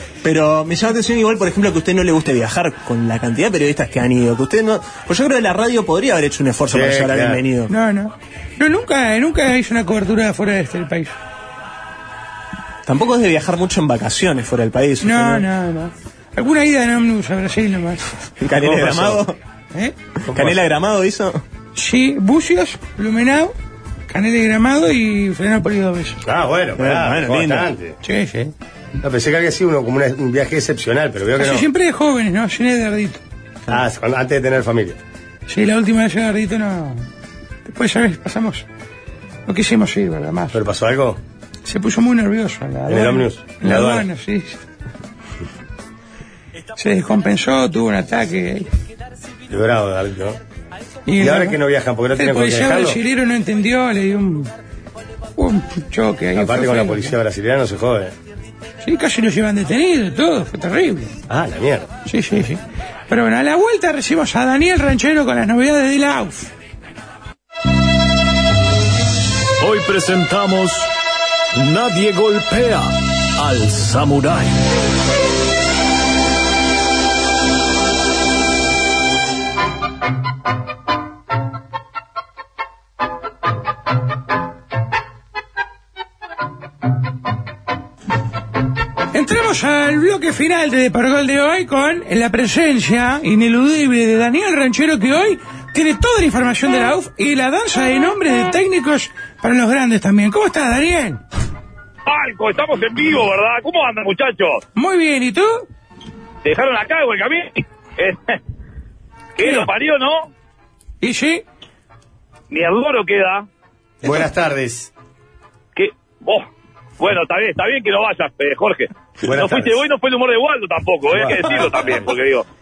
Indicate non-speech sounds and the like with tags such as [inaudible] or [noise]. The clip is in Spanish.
Pero me llama la atención igual, por ejemplo, que a usted no le guste viajar con la cantidad de periodistas que han ido. Que usted no, pues yo creo que la radio podría haber hecho un esfuerzo Sí, para llevar al claro. bienvenido. No, no. Yo nunca, nunca hice una cobertura fuera de este país. Tampoco es de viajar mucho en vacaciones fuera del país. usted No, no, no. Alguna ida en ómnibus a Brasil nomás. Canela ¿Cómo de pasó? Gramado. ¿Eh? Canela de Gramado hizo. Sí, Bucios, Blumenau, Canela de Gramado y Frenópolis dos veces. Ah, bueno, pará, Bueno, bastante. bueno, Sí, sí. No, pensé que había sido uno, como una- un viaje excepcional, pero veo que Casi no. siempre de jóvenes, ¿no? Llené de ardito. Ah, cuando- antes de tener familia. Sí, la última vez llené de ardito no. Después, ¿sabes? Pasamos. No quisimos ir, ¿verdad? Más. ¿Pero pasó algo? Se puso muy nervioso en la ¿En el aduana. ómnibus? En la ¿En la aduana? aduana, sí. Se descompensó, tuvo un ataque. Librado, Darío. ¿no? Y Y, el- ahora que no viajan, porque no El tienen con qué policía dejarlo. brasileño no entendió, le dio un, un choque ahí. Aparte fue con la feo. policía brasileña no se jode. Sí, casi lo llevan detenido y todo, fue terrible. Ah, la mierda. Sí, sí, sí. Pero bueno, a la vuelta recibimos a Daniel Ranchero con las novedades de la AUF. Hoy presentamos Nadie golpea al samurái. Entramos al bloque final de Depargol de hoy con la presencia ineludible de Daniel Ranchero que hoy tiene toda la información de la UF y la danza de nombres de técnicos para los grandes también. ¿Cómo estás, Daniel? Palco, estamos en vivo, ¿verdad? ¿Cómo andan, muchachos? Muy bien, ¿y tú? ¿Te dejaron acá, güey, a mí? Eh, [laughs] ¿Qué lo parió, no? ¿Y sí? Ni el loro queda. Buenas tardes. ¿Qué? Oh, bueno, está bien, está bien que no vayas, eh, Jorge. Buenas no fuiste tardes. hoy, no fue el humor de Waldo tampoco, ¿eh? hay que decirlo también, porque digo,